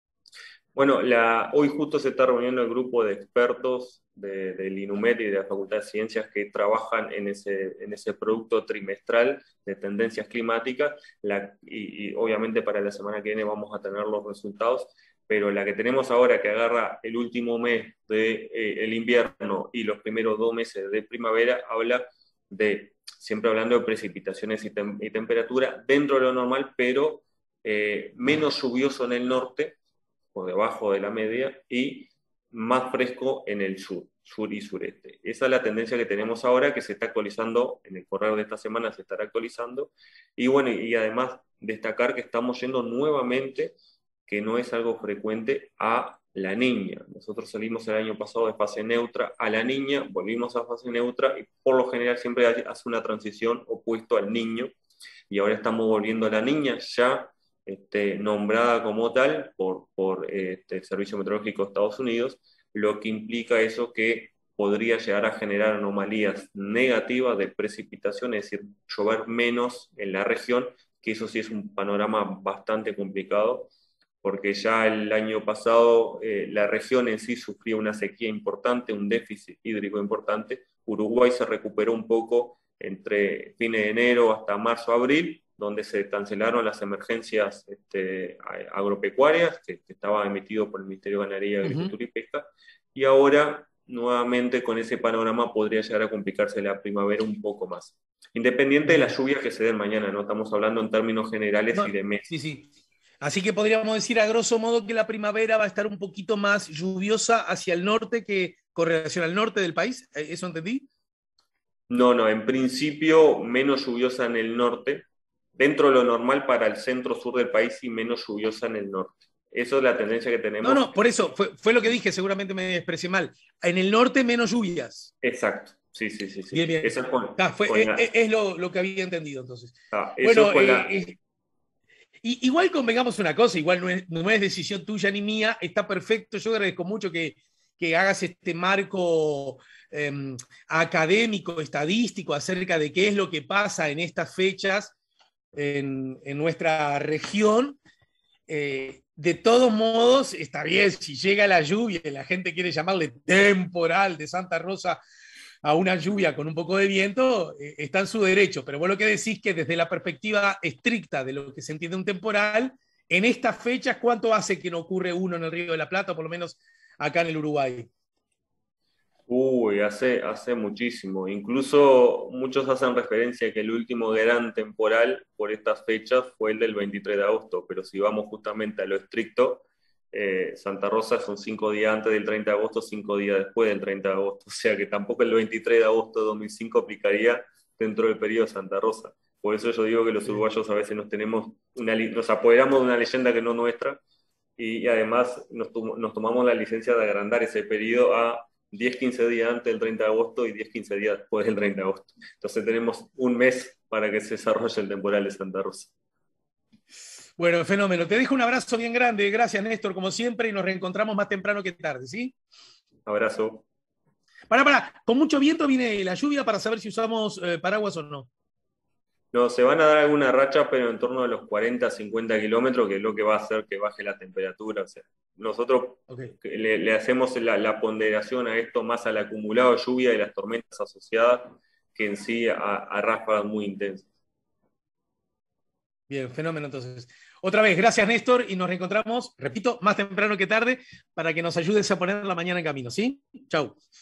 Bueno, hoy justo se está reuniendo el grupo de expertos del INUMET y de la Facultad de Ciencias que trabajan en ese, en ese producto trimestral de tendencias climáticas. Y, obviamente para la semana que viene vamos a tener los resultados, pero la que tenemos ahora que agarra el último mes del de, eh, invierno y los primeros dos meses de primavera habla de, siempre hablando de precipitaciones y, temperatura dentro de lo normal, pero eh, menos lluvioso en el norte debajo de la media, y más fresco en el sur, sur y sureste. Esa es la tendencia que tenemos ahora, que se está actualizando, en el correo de esta semana se estará actualizando, y bueno, y además destacar que estamos yendo nuevamente, que no es algo frecuente, a la niña. Nosotros salimos el año pasado de fase neutra a la niña, volvimos a fase neutra y por lo general siempre hace una transición opuesto al niño y ahora estamos volviendo a la niña ya este, nombrada como tal por, este, el Servicio Meteorológico de Estados Unidos, lo que implica eso que podría llegar a generar anomalías negativas de precipitación, es decir, llover menos en la región, que eso sí es un panorama bastante complicado, porque ya el año pasado eh, la región en sí sufría una sequía importante, un déficit hídrico importante. Uruguay se recuperó un poco entre fines de enero hasta marzo, abril, donde se cancelaron las emergencias este, agropecuarias que, estaba emitido por el Ministerio de Ganadería, Agricultura y Pesca, y ahora nuevamente con ese panorama podría llegar a complicarse la primavera un poco más. Independiente de las lluvias que se den mañana, no estamos hablando en términos generales y de meses. Sí, sí. Así que podríamos decir a grosso modo que la primavera va a estar un poquito más lluviosa hacia el norte que con relación al norte del país. ¿Eso entendí? No, no, en principio menos lluviosa en el norte, dentro de lo normal para el centro-sur del país y menos lluviosa en el norte. Eso es la tendencia que tenemos. No, no, por eso, fue, lo que dije, seguramente me expresé mal. En el norte menos lluvias. Exacto, sí, sí, sí. Bien, bien. es, lo, que había entendido entonces. Ah, bueno, eh, eh, igual convengamos una cosa, igual no es, decisión tuya ni mía, está perfecto, yo agradezco mucho que, hagas este marco em, académico, estadístico acerca de qué es lo que pasa en estas fechas en, nuestra región. Eh, de todos modos, está bien, si llega la lluvia la gente quiere llamarle temporal de Santa Rosa a una lluvia con un poco de viento, eh, está en su derecho. Pero vos lo que decís que desde la perspectiva estricta de lo que se entiende un temporal, en estas fechas, ¿cuánto hace que no ocurre uno en el Río de la Plata, o por lo menos acá en el Uruguay? Uy, hace, hace muchísimo. Incluso muchos hacen referencia a que el último gran temporal por estas fechas fue el del 23 de agosto, pero si vamos justamente a lo estricto, eh, Santa Rosa son cinco días antes del 30 de agosto, cinco días después del 30 de agosto. O sea que tampoco el 23 de agosto de 2005 aplicaría dentro del periodo de Santa Rosa. Por eso yo digo que los uruguayos a veces nos tenemos una, nos apoderamos de una leyenda que no es nuestra y, además nos, nos tomamos la licencia de agrandar ese periodo a 10-15 días antes del 30 de agosto y 10-15 días después del 30 de agosto. Entonces tenemos un mes para que se desarrolle el temporal de Santa Rosa. Bueno, fenómeno. Te dejo un abrazo bien grande. Gracias, Néstor, como siempre, y nos reencontramos más temprano que tarde, ¿sí? Abrazo. Para, para, con mucho viento viene la lluvia para saber si usamos eh, paraguas o no. No, se van a dar alguna racha, pero en torno a los 40, 50 kilómetros, que es lo que va a hacer que baje la temperatura. O sea, nosotros le, hacemos la, ponderación a esto más al acumulado de lluvia y las tormentas asociadas que en sí a, a ráfagas muy intensas. Bien, fenómeno entonces. Otra vez, gracias Néstor y nos reencontramos, repito, más temprano que tarde para que nos ayudes a poner la mañana en camino, ¿sí? Chau.